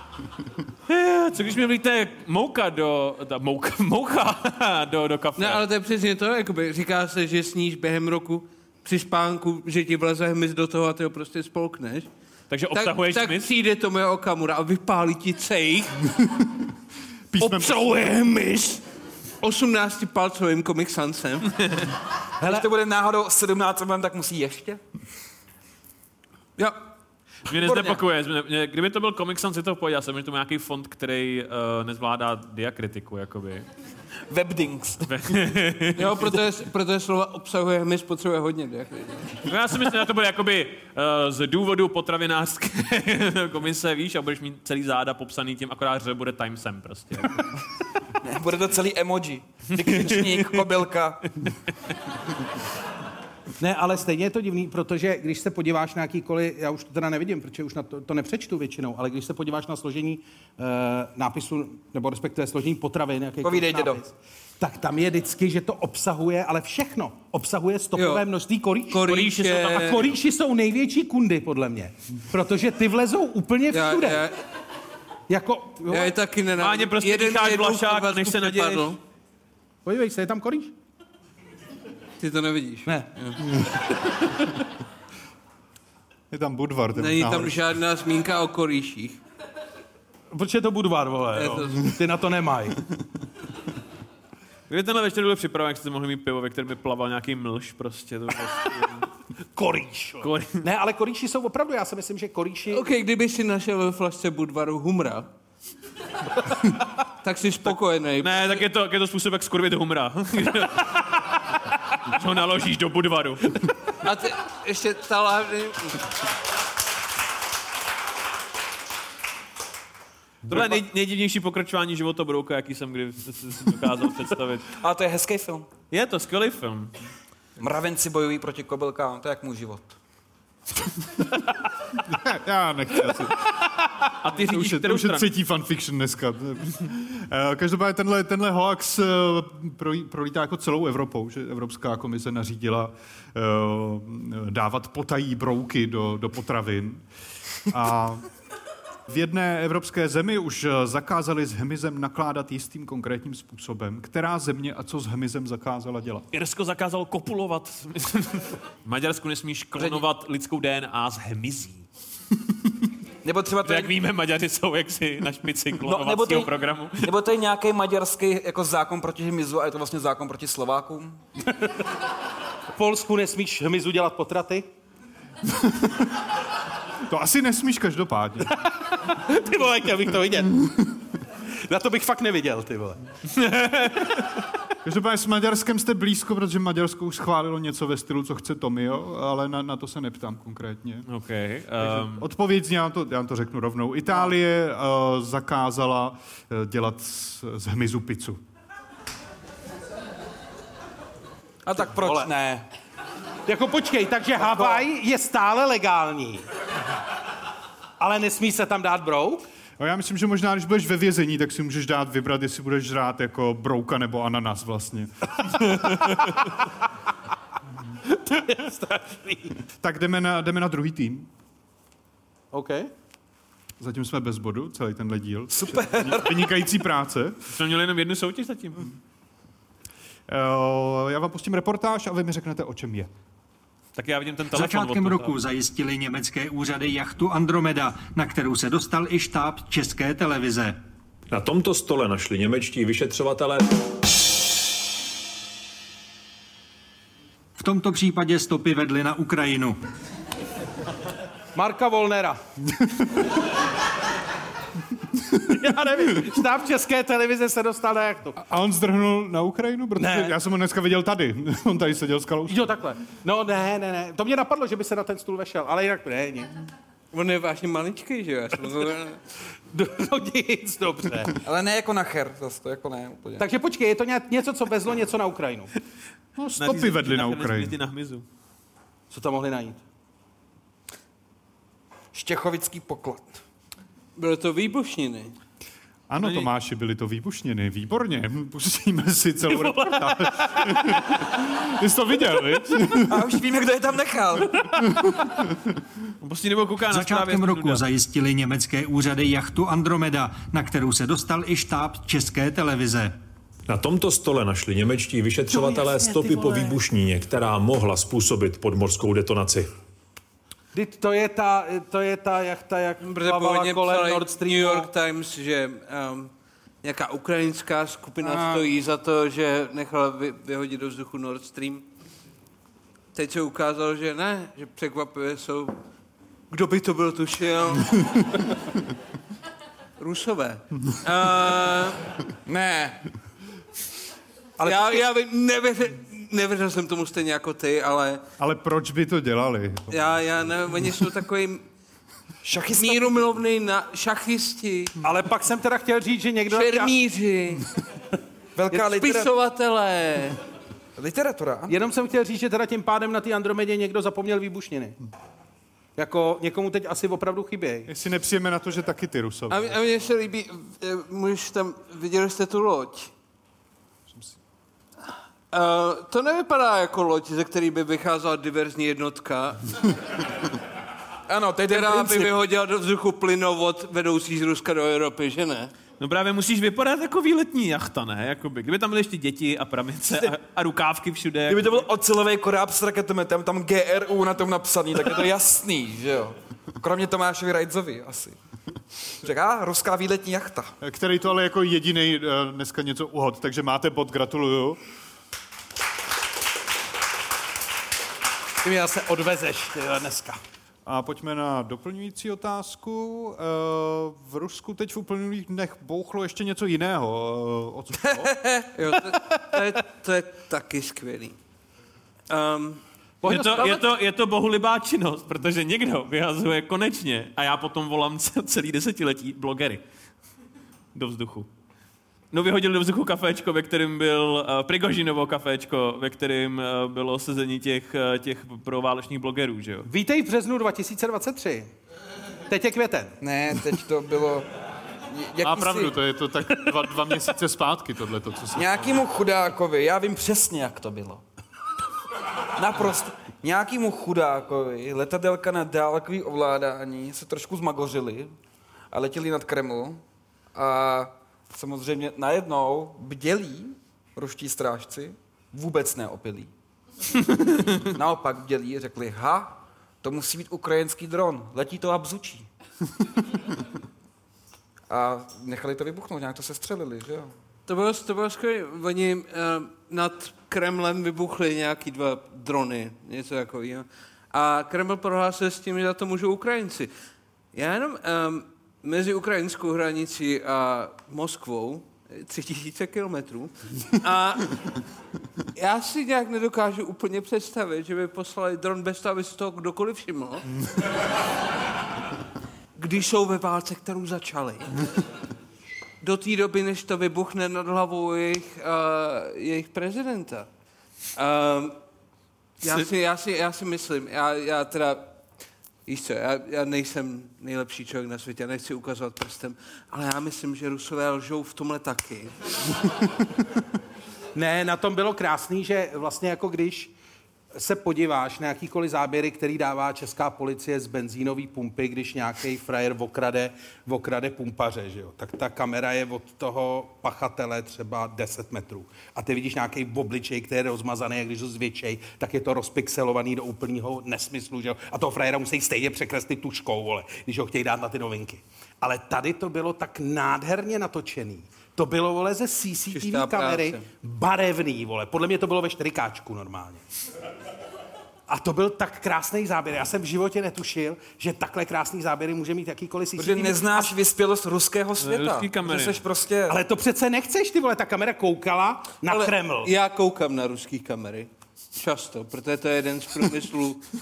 Eh, Co když mi vlíte mouka do... Ta mouka, mouka do, do kafe? Ne, ale to je přesně to, jakoby říká se, že sníš během roku při spánku, že ti vleze hmyz do toho a ty ho prostě spolkneš. Takže Tak, obsahuješ tak hmyz? přijde to moje okamura a vypálí ti cejch, Písmem obsahuje hmyz 18 palcovým komiksancem. Hele. Když to bude náhodou 17 mm, tak musí ještě. Jo, Mě neznepokuje. mě- mě- Kdyby to byl Comic Sans, je to v pohodě. Já jsem, že to má nějaký fond, který uh, nezvládá diakritiku, jakoby. Webdings. jo protože, protože slova obsahuje hmyz potřebuje hodně. jako. No já si myslím, že to bude jakoby uh, z důvodu potravinářské komise, víš, a budeš mít celý záda popsaný tím, akorát že bude timesem prostě. Ne, bude to celý emoji. Ty křičník, kobylka. Ne, ale stejně je to divný, protože když se podíváš na jakýkoliv, já už to teda nevidím, protože už na to, to nepřečtu většinou, ale když se podíváš na složení uh, nápisu, nebo respektive složení potravin, jakýkoliv Povídej, dědo. nápis, tak tam je vždycky, že to obsahuje, ale všechno. Obsahuje stopové Jo. množství korýšů. Korýše, jsou tam- A korýši jsou největší kundy, podle mě. Protože ty vlezou úplně já, všude. já, Jako, jo, já, je taky nenávidím. Páně, prostě dýcháš jednou vlašák, Chorvatsku než se naděješ. přepadl. podívej se, je tam korýš? Ty to nevidíš. Ne. Je tam Budvar. Ten Není nahoře. tam žádná zmínka o korýších. Proč je to budvar, vole, Je jo? to- Ty na to nemají. Kdyby tenhle večer byl připraven, jak jste mohli mít pivo, ve kterém by plaval nějaký mlž prostě. To prostě Korýš. Korý. Ne, ale korýši jsou opravdu, já si myslím, že korýši... OK, kdyby si našel ve flašce Budvaru humra, tak jsi spokojený. Ne, tak je to, tak je to způsob, jak skurvit humra. Že ho naložíš do budvaru. A ty ještě ta láhne... Tohle je nej, nejdivnější pokračování životobrouka, jaký jsem kdy s- s- si dokázal představit. A to je hezký film. Je to skvělý film. Mravenci bojují proti kobylkám, to je jak můj život. Ne, Já nechci asi. A ty To už řídíš je, to kterou už je stranu? třetí fanfiction dneska. Eh, Každopádně tenhle, tenhle hoax eh, proj- prolítá jako celou Evropou, že Evropská komise nařídila eh, dávat potají brouky do, do potravin. A v jedné evropské zemi už eh, zakázali s hmyzem nakládat jistým konkrétním způsobem. Která země a co s hmyzem zakázala dělat? Irsko zakázalo kopulovat. v Maďarsku nesmíš klonovat lidskou DNA z hmyzí. Nebo třeba to To, je, jak víme, Maďaři jsou jaksi na špici nebo klonovacího to, no, programu. nebo to je nějaký maďarský jako zákon proti hmyzu a je to vlastně zákon proti Slovákům. V Polsku nesmíš hmyzu dělat potraty? To asi nesmíš každopádně. Ty vole, chtěl bych to vidět. Na to bych fakt neviděl, ty vole. Každopádně s Maďarskem jste blízko, protože Maďarsko už schválilo něco ve stylu, co chce Tomio, ale na, na to se neptám konkrétně. OK. Um, Odpověď, já to, já to řeknu rovnou. Itálie uh, zakázala uh, dělat z, z hmyzu pizzu. A tak proč Vole. ne? Jako počkej, takže Havaj je stále legální. Ale nesmí se tam dát brouk? A já myslím, že možná, když budeš ve vězení, tak si můžeš dát vybrat, jestli budeš žrát jako brouka nebo ananas vlastně. Strašný. Tak jdeme na, jdeme na druhý tým. OK. Zatím jsme bez bodu, celý tenhle díl. Super. Vynikající práce. jsme měli jenom jednu soutěž zatím. Eh, Já vám pustím reportáž a vy mi řeknete, o čem je. Tak já vidím ten telefon. Začátkem odtud, roku zajistili německé úřady jachtu Andromeda, na kterou se dostal i štáb České televize. Na tomto stole našli němečtí vyšetřovatelé V tomto případě stopy vedly na Ukrajinu. Marka Volnera. Já nevím, štáb České televize se dostal na jachtu. A on zdrhnul na Ukrajinu? Protože Ne. já jsem ho dneska viděl tady. On tady seděl s kalousem. Jo, takhle. No ne, ne, ne. To mě napadlo, že by se na ten stůl vešel, ale jinak ne, ne. On je vážně maličký, že jo? Já jsem to- Do, do No, nic, dobře. Ale ne jako na her, zase to jako ne úplně. Takže počkej, je to ně- něco, co vezlo něco na Ukrajinu. No, Na stopy vedly na na Ukrajinu. Na hmyzu. Co tam mohli najít? Štěchovický poklad. Bylo to výbušniny. Ano, Tomáši, byly to výbušněny. Výborně. Pustíme si celou reportáž. Ty jsi to viděl, viď? A už víme, kdo je tam nechal. On prostě nebo kouká na Začátkem zprávy, roku zajistili německé úřady jachtu Andromeda, na kterou se dostal i štáb České televize. na tomto stole našli němečtí No, vyšetřovatelé stopy po výbušnině, která mohla způsobit podmorskou detonaci. Dit, to je ta, to je ta jachta, jak Protože plavala původně kolem psali Nord New Streamu. York Times, že eh, um, nějaká ukrajinská skupina stojí za to, že nechala vy, vyhodit do vzduchu Nord Stream. Teď se ukázalo, že ne, že překvapivě jsou... Kdo by to byl tušil? Rusové. Uh, Ne. ale já, já vy- nevěřil, nevěřil jsem tomu stejně jako ty, ale Ale proč by to dělali? já, já nevím, oni jsou takový Šachista. míru milovný na šachisti, Ale pak jsem teda chtěl říct, že někdo... šermíři, Velká litera... spisovatelé. literatura. Jenom jsem chtěl říct, že teda tím pádem na té Andromedě někdo zapomněl výbušniny. Jako někomu teď asi opravdu chybějí. Jestli nepřijeme na to, že taky ty rusové. A, mě- a mně se líbí, eh, můžeš tam, viděli jste tu loď? Uh, to nevypadá jako loď, ze který by vycházela diverzní jednotka, Ano, to je ten která by princip. vyhodila do vzduchu plynovod vedoucí z Ruska do Evropy, že ne? No právě musíš vypadat jako výletní jachta, ne? Jakoby. Kdyby tam byly ještě děti a pramice a, a rukávky všude. jako- Kdyby to byl ocelový koráb s raketometem, tam GRU na tom napsaný, tak je to jasný, že jo? Kromě Tomášovi Rajzovi asi. Říká, ah, ruská výletní jachta. Který to ale jako jediný dneska něco uhod, takže máte bod, gratuluju. Ty mě zase odvezeš ty, dneska. A pojďme na doplňující otázku. Eh, V Rusku teď v uplynulých dnech bouchlo ještě něco jiného. Eh, O co šlo? Jo, to, to, je, to je taky skvělý. Um, Je to, je, to, je to bohulibá činnost, protože někdo vyhazuje konečně a já potom volám ce- celý desetiletí blogery do vzduchu. No vyhodil do vzduchu kaféčko, ve kterém byl uh, Prigožinovo kaféčko, ve kterém uh, bylo sezení těch, uh, těch proválečných blogerů, že jo? Vítej v březnu 2023. Teď je květen. Ne, teď to bylo... Jakýsi, Má pravdu, to je to tak dva, dva měsíce zpátky tohle, to, co se... Nějakýmu chudákovi, já vím přesně, jak to bylo. Naprosto. Nějakýmu chudákovi letadelka na dálkový ovládání se trošku zmagořili a letěli nad Kreml. A samozřejmě najednou bdělí ruští strážci vůbec neopilí. Naopak bdělí řekli, ha, to musí být ukrajinský dron, letí to a bzučí. A nechali to vybuchnout, nějak to sestřelili, že jo? to bylo, to bylo skvělý. Oni uh, nad Kremlem vybuchly nějaký dva drony, něco takového. A Kreml prohlásil s tím, že za to můžou Ukrajinci. Já jenom, um, mezi ukrajinskou hranicí a Moskvou, tři tisíce kilometrů. A já si nějak nedokážu úplně představit, že by poslali dron bez toho, aby si toho kdokoliv všiml. Když jsou ve válce, kterou začali. Do té doby, než to vybuchne nad hlavou jejich, uh, jejich prezidenta. Um, já, si, já, si, já si myslím, já, já teda, víš co, já, já nejsem nejlepší člověk na světě, já nechci ukazovat prstem, ale já myslím, že Rusové lžou v tomhle taky. Ne, na tom bylo krásný, že vlastně jako když se podíváš na jakýkoliv záběry, který dává česká policie z benzínové pumpy, když nějaký frajer okrade, okrade pumpaře, že jo? tak ta kamera je od toho pachatele třeba 10 metrů. A ty vidíš nějaký obličej, který je rozmazaný, a když ho zvětšej, tak je to rozpixelovaný do úplného nesmyslu. Že jo? A toho frajera musí stejně překreslit tuškou, vole, když ho chtějí dát na ty novinky. Ale tady to bylo tak nádherně natočený. To bylo, vole, ze Čistá CCTV práce. kamery, barevný, vole. Podle mě to bylo ve čtyřikáčku normálně. A to byl tak krásný záběr. Já jsem v životě netušil, že takhle krásný záběry může mít jakýkoliv CCTV. Protože neznáš vyspělost ruského světa. ruský kamery. Že Seš prostě... Ale to přece nechceš, ty vole, ta kamera koukala na Ale... Kreml. Já koukám na ruský kamery. Často, protože to je jeden z průmyslů,